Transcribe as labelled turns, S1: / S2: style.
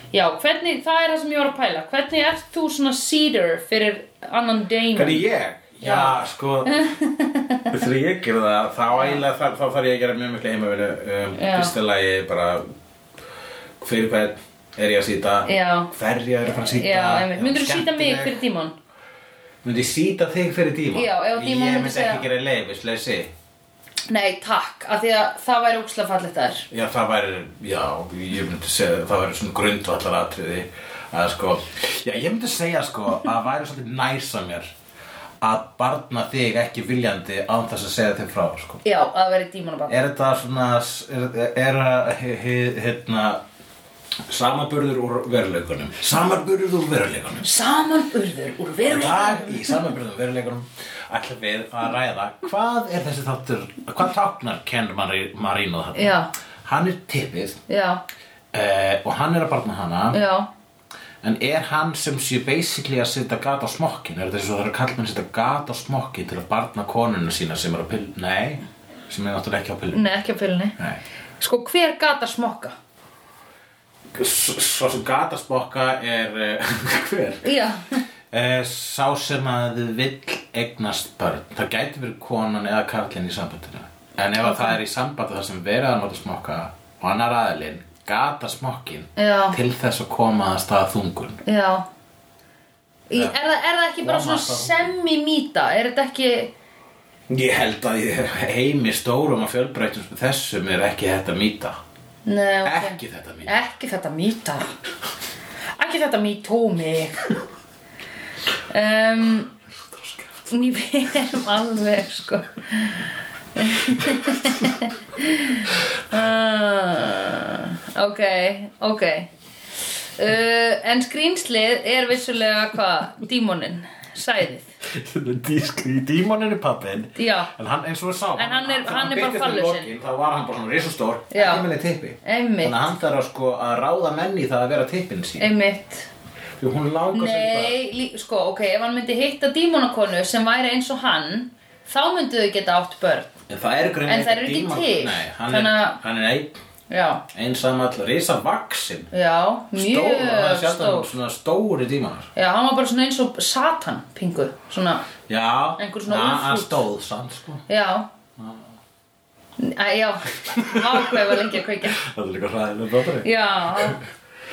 S1: Já, hvernig, það er það sem ég var að pæla Hvernig ert þú svona cedar fyrir annan deimon?
S2: Hvernig ég? Já, sko Þegar ég gerði það, þá ægilega þar, þá þarf ég að gera mjög miklu heimavinu um,
S1: Já.
S2: Fyrsta lagi bara fyrir hvern er ég að sýta
S1: Já.
S2: Hverja er að fara að sýta
S1: Já, einmitt, myndur þú sýta mig fyrir dímon?
S2: Myndi ég sýta þig fyrir díman?
S1: Já, ef dímon
S2: Ég
S1: myndi
S2: myndi
S1: segja-
S2: ekki gera leifisleysi
S1: Nei, takk, af því að það væri ókslega fallegt þær
S2: Já, það væri, já, ég myndi segja það væri svona grundvallar atriði að sko, já, ég myndi segja sko að það væri svolítið næsa mér að barna þig ekki viljandi án þess að segja þig frá, sko
S1: Já, að það væri dímonabann
S2: Er þetta svona, er, er að, he- he- hérna, samaburður úr veruleikunum Samaburður úr veruleikunum
S1: Samanburður úr
S2: Í
S1: veruleika
S2: dag í samanbyrðum veruleikunum ætlum við að ræða hvað er þessi þáttur, hvað táknar Ken Mari- Marino þarna?
S1: Já.
S2: Hann er tippið
S1: Já,
S2: Uh, og hann er að barna hana
S1: já,
S2: en er hann sem sé basically að setja gat á smokkin er þetta eins og það er að kalla menn setja gat á smokkin til að barna konuna sína sem er á pillum nei, sem er náttúrulega ekki á pillum
S1: nei, ekki á pylunni
S2: nei.
S1: Sko, hver gata smokka?
S2: S- svo sem gat að smokka er uh, hver?
S1: Já,
S2: Uh, sá sem að þið vill eignast börn það gæti verið konan eða karlinn í sambandinu en ef að það er í sambandi þar sem verið að nota smokka og annar aðilinn gata smokkin
S1: Já.
S2: til þess að koma að staða þungun
S1: já Í, er, það, er það ekki bara
S2: Já,
S1: svona
S2: maður-
S1: semi-mýta? Er þetta ekki...
S2: Ég held að ég- heimi stórum og fjölbreytum sem þessum er ekki þetta mýta.
S1: Nei, ok
S2: Ekki þetta mýta.
S1: Ekki þetta mýta Ekki þetta mýtó mig um, Við erum alveg sko uh, Ok, ok uh, En skrýnslið er vissulega hvað? Dímonin, sæðið
S2: Í dímonin er pappin.
S1: Já.
S2: En hann, eins og við sáum.
S1: En hann er- hann er bara
S2: birtist í
S1: fallusinn.
S2: lokin, Þá var hann bara svona risustór.
S1: Já.
S2: Ekki með tippi.
S1: Einmitt.
S2: Þannig að hann þarf að sko að ráða menn í það að vera tippin sín.
S1: Einmitt
S2: Því hún langar sér bara.
S1: Nei, lí, sko, ok, ef hann myndi hitta dímonakonu sem væri eins og hann þá myndu þau geta átt börn
S2: En það er greið.
S1: En þær eru ekki til.
S2: Nei, hann
S1: Þannig
S2: er,
S1: að-
S2: hann er ein,
S1: Já,
S2: einsamall, risavaksin.
S1: já,
S2: Stór, það er
S1: mjög
S2: sjaldan
S1: stór
S2: svona stóri dímanar.
S1: Já, hann var bara svona eins og satan pingu Svona,
S2: Já,
S1: Einhver svona
S2: na- hann
S1: úlfúll.
S2: stóð samt sko.
S1: já Æ, já, ákveð var lengi að kveikja
S2: Það er líka hræðilega bátur.
S1: Já,